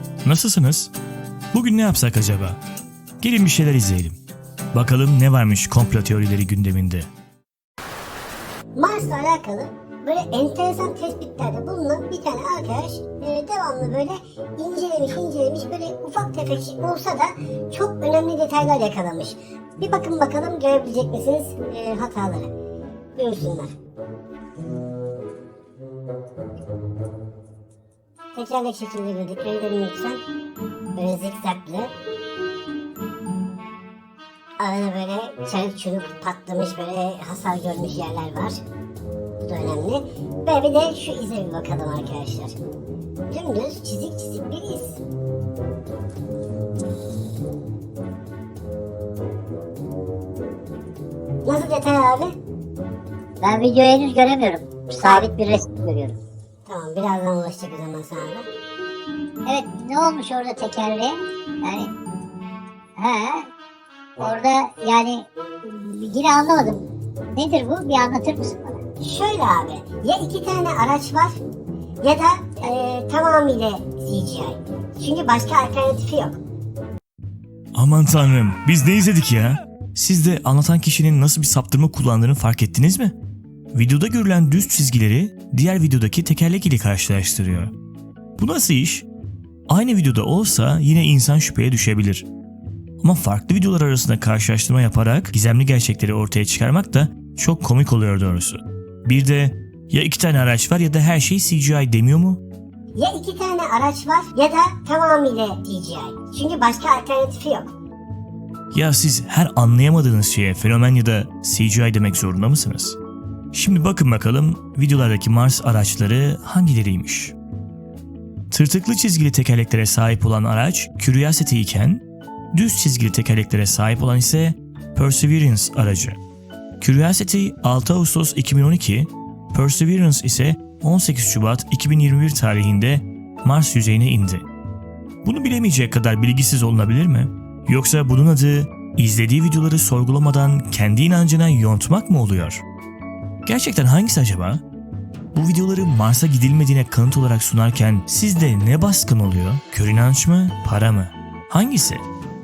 Nasılsınız? Bugün ne yapsak acaba? Gelin bir şeyler izleyelim. Bakalım ne varmış komplo teorileri gündeminde. Mars'la alakalı böyle enteresan tespitlerde bulunan bir tane arkadaş e, devamlı böyle incelemiş incelemiş böyle ufak tefek olsa da çok önemli detaylar yakalamış. Bir bakın bakalım görebilecek misiniz e, hataları. Buyursunlar. Tekerlek şekilde böyle köylerin lütfen. Böyle zikzaklı. Arada böyle çarık çürük patlamış böyle hasar görmüş yerler var. Bu da önemli. Ve bir de şu ize bir bakalım arkadaşlar. Dümdüz çizik çizik bir iz. Nasıl detay abi? Ben videoyu henüz göremiyorum. Sabit bir resim görüyorum. Tamam birazdan ulaşacak o zaman sana da. Evet ne olmuş orada tekerleğe? Yani he orada yani yine anlamadım. Nedir bu? Bir anlatır mısın bana? Şöyle abi ya iki tane araç var ya da e, tamamıyla CGI. Çünkü başka alternatifi yok. Aman tanrım biz ne izledik ya? Siz de anlatan kişinin nasıl bir saptırma kullandığını fark ettiniz mi? Videoda görülen düz çizgileri diğer videodaki tekerlek ile karşılaştırıyor. Bu nasıl iş? Aynı videoda olsa yine insan şüpheye düşebilir. Ama farklı videolar arasında karşılaştırma yaparak gizemli gerçekleri ortaya çıkarmak da çok komik oluyor doğrusu. Bir de ya iki tane araç var ya da her şey CGI demiyor mu? Ya iki tane araç var ya da tamamıyla CGI. Çünkü başka alternatifi yok. Ya siz her anlayamadığınız şeye fenomen ya da CGI demek zorunda mısınız? Şimdi bakın bakalım videolardaki Mars araçları hangileriymiş? Tırtıklı çizgili tekerleklere sahip olan araç Curiosity iken, düz çizgili tekerleklere sahip olan ise Perseverance aracı. Curiosity 6 Ağustos 2012, Perseverance ise 18 Şubat 2021 tarihinde Mars yüzeyine indi. Bunu bilemeyecek kadar bilgisiz olunabilir mi? Yoksa bunun adı izlediği videoları sorgulamadan kendi inancına yontmak mı oluyor? Gerçekten hangisi acaba? Bu videoları Mars'a gidilmediğine kanıt olarak sunarken sizde ne baskın oluyor? Kör inanç mı, para mı? Hangisi?